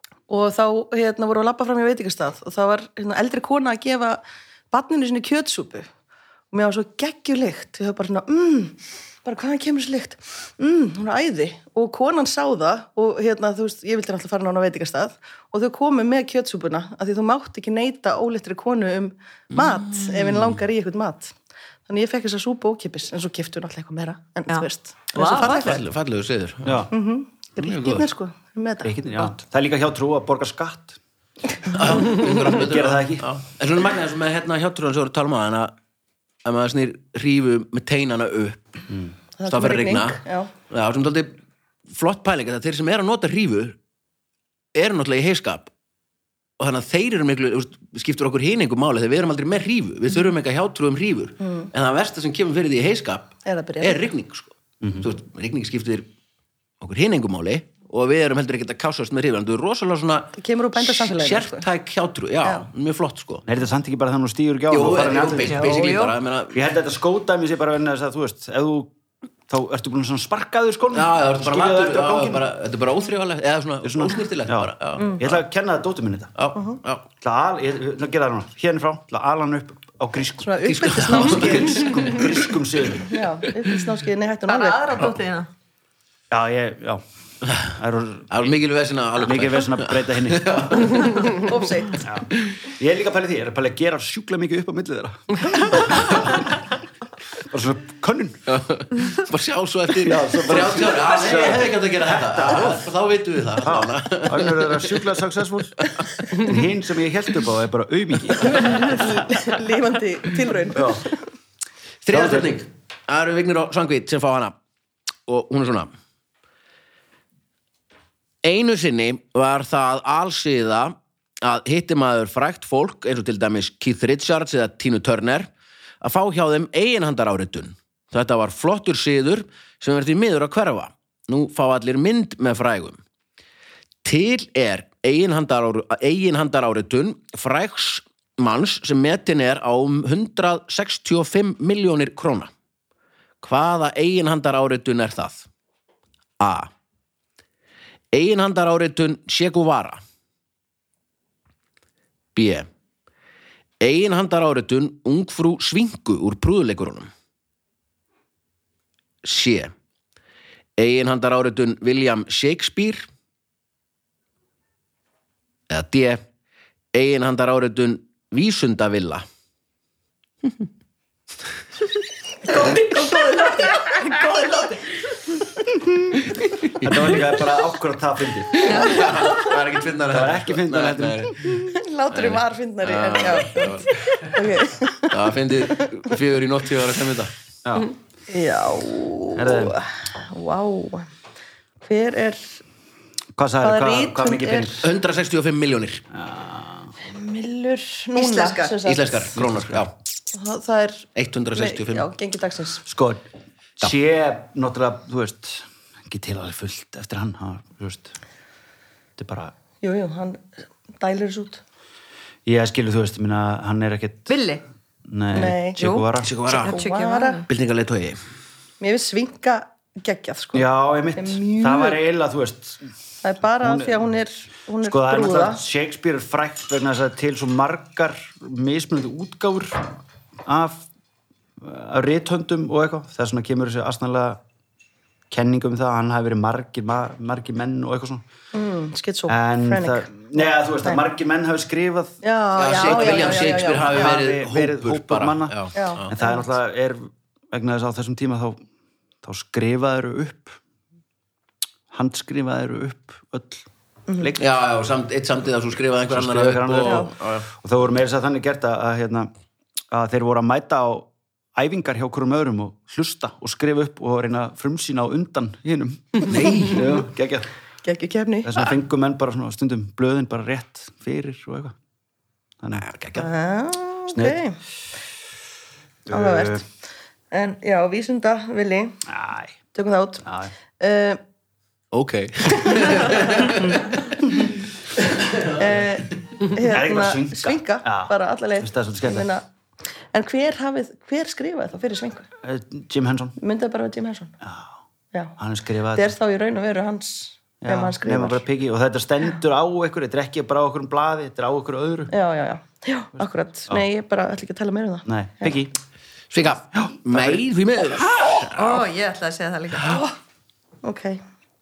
og þá hérna, voru að labba fram í veitingastað og það var hérna, eldri kona að gefa barninu sinni kjötsúpu og mér var svo geggjulikt, ég höfði bara svona mmm, bara hvaðan kemur þessi lykt mmm, hún er æði og konan sá það og hérna, þú veist, ég vildi náttúrulega fara nána á veitingastað og þau komu með kjötsúpuna af því þú mátt ekki neyta óléttri konu um mat, ef henni langar í eitthvað mat þannig ég fekk þessa súpu ókipis en svo kiptu náttúrulega eitthvað meira, en Já. þú veist það er Vá, svo fallegt. fallegt. Fall- fallegu siður Já, Ríkirnir sko, við erum með þetta. Reikirnir, já. Það er líka hjátrú að borga skatt. gera Gera það ekki. en svona magnaði sem með hérna hjátrúan svo eru talma að hana að maður snýr rífu með teinana upp mm. stað Það fyrir að kemur rigning, rigna já. já, sem þátti flott pæling að þeir sem er að nota rífu eru náttúrulega í heiskap og þannig að þeir eru miklu þú veist, skiptur okkur hiningum máli þegar við erum aldrei með rífu Mm. við þurfum ekki að hjátrú um rífur en það versta sem kemur fyrir því í heiskap Er að byrja að er rigning sko. Mhm. Þú veist, rigning skiptir okkur hiningumáli og við erum heldur ekkert að kásast með rífur en þú er rosalega svona Það kemur úr bændasamfélaginu, sko. sértæk hjátrú, já, mjög flott sko Er þetta samt ekki bara þannig að þú stýður ekki á Jú, eh, og farin í jú, andlitið? ba- basically Jú, jú. bara, ég meina Ég held að þetta skódæmi sé bara verið að þú veist, ef þú, þá ertu búin að svona sparkaður skónum. Já, það er bara Skilja latur, eftir á já, ganginum. bara- þetta er bara óþrifalegt eða svona, svona ósnýrtilegt Já. bara, Mm. já, Ég ætla að kenna það dóttur minn þetta. já, Uh-huh. já. Ég ætla að al- Ég ég ætla að gera það núna, hérna frá, ég ætla að ala hann upp á grískum. Svona uppbyldisnámskeið. Grískum, grískum siðum. Já, uppbyldisnámskeiðinni hættu hún Bara alveg. aðra dóttiðina. Já, ég, já. Það eru Það er mikil veðsinn að alveg mikið verið svona að breyta henni. Offseitt. Já. Ég er líka að pæla í því, ég er að pæla að gera sjúkla mikið upp á millið þeirra. bara svona könnun. bara sjá svo eftir Já, svo bara- 30 ára, já, nei, ég hef ekki átt að gera þetta Já, þá vitum við það allavega. Önnur er að sjúkla successful. En hinn sem ég held upp á er bara aumingi. Lífandi tilraun. Þriða spurning Það eru Vignir og Svangvít sem fá hana og hún er svona Einu sinni var það allsíða að hitti maður frækt fólk eins og til dæmis Keith Richards eða Tina Turner að fá hjá þeim eiginhandar áritun. Þetta var flottur síður sem verði miður að hverfa. Nú fá allir mynd með frægum. Til er eiginhandar áritun fræks manns sem metin er á um 165 miljónir króna. Hvaða eiginhandar áritun er það? A. Eiginhandar áritun Shekuvara. B. Eiginhandar áritun ungfrú Svingu úr prúðuleikurunum. C. Eiginhandar áritun William Shakespeare eða D eiginhandar áreitun vísundavilla Þetta var líka bara ákvörða það fyndið. það er ekki finnar Það var ekki fyndnara heldur en- láturum var fyndnari en já, ok. Já, fyndið fjögur í nótt ég var að semja þetta. Já. Já, Herðu. vá. Hver er Hvað sagði, Hvaða hvað, hvað rithönd mikið er- pening? 165 miljónir millur núna? Íslenskar. sem sagt? íslenskar krónur, já. Það- Það er... 165. Já, gengi dagsins. Sko, sé náttúrulega, þú veist, ekki til alveg fullt eftir hann, hann, þú veist, þetta er bara, Jú, jú, hann dælir þessu út. ég skilu, þú veist, minna, hann er ekkert, Billy nei, Nei. Chico Vara. Sigga Vara, Check your Vara. money. byltingarlega tói. Mér finnst svinga geggjað, sko. Já, einmitt, Mjög. það var eiginlega, þú veist, Það er bara af því að hún er, hún er sko, það er brúða. náttúrulega, Shakespeare er frækt vegna þess að til svo margar mismunandi útgáfur af, af rithöndum og eitthvað, þess vegna kemur þessi astanlega kenning um það að hann hafi verið margir, mar- margir menn og eitthvað svona. Mm, Skitsó, en frenik. það, neða þú veist að margir menn hafi skrifað Já, já, já, já, William já, já, Shakespeare já. hafi Hafi verið verið hópur hópur bara. manna. Já. Já. en það er náttúrulega er vegna þess að á þessum tíma þá, þá skrifaðir upp handskrifaðir upp öll mm Mhm. Já, já, samt, eitt samtíð að þú skrifaði einhver annar skrifaði einhver upp annar. og, og, og það voru meira þess að þannig gert að, að, hérna, að þeir voru að mæta á æfingar hjá hverjum öðrum og hlusta og skrifa upp og reyna að frumsýna á undan hinnum Nei, geggjað Geggju kefni. Þess vegna fengu menn bara svona stundum blöðin bara rétt fyrir og eitthvað Þannig, geggjað Ah, ok. Snið. Eh, Áhugavert. En já, vísunda, Vili, Æ, tökum það út. já, já. Uh, Ok, er ekki eh, hérna, bara svinga. svinga, Já. bara alla leið. Finnst það svolítið skemmtilegt. Ég meina, En hver, hafið, hver skrifaði þá fyrir svingu? Eh, Jim Henson, Myndaði bara við Jim Henson? Já. hann er skrifað Það er þá í raun og veru hans, Já, ef hann nema skrifar. bara piggi og þetta stendur á ykkur, þetta er ekki bara á ykkur um blaði þetta er á ykkur öðru Já, já, já. Já, akkurat. Nei, ég bara ætla ekki að tala meira um það. Nei, piggi, Svika, mei, því miður Ó, ég ætla að segja það líka Ó, Ok.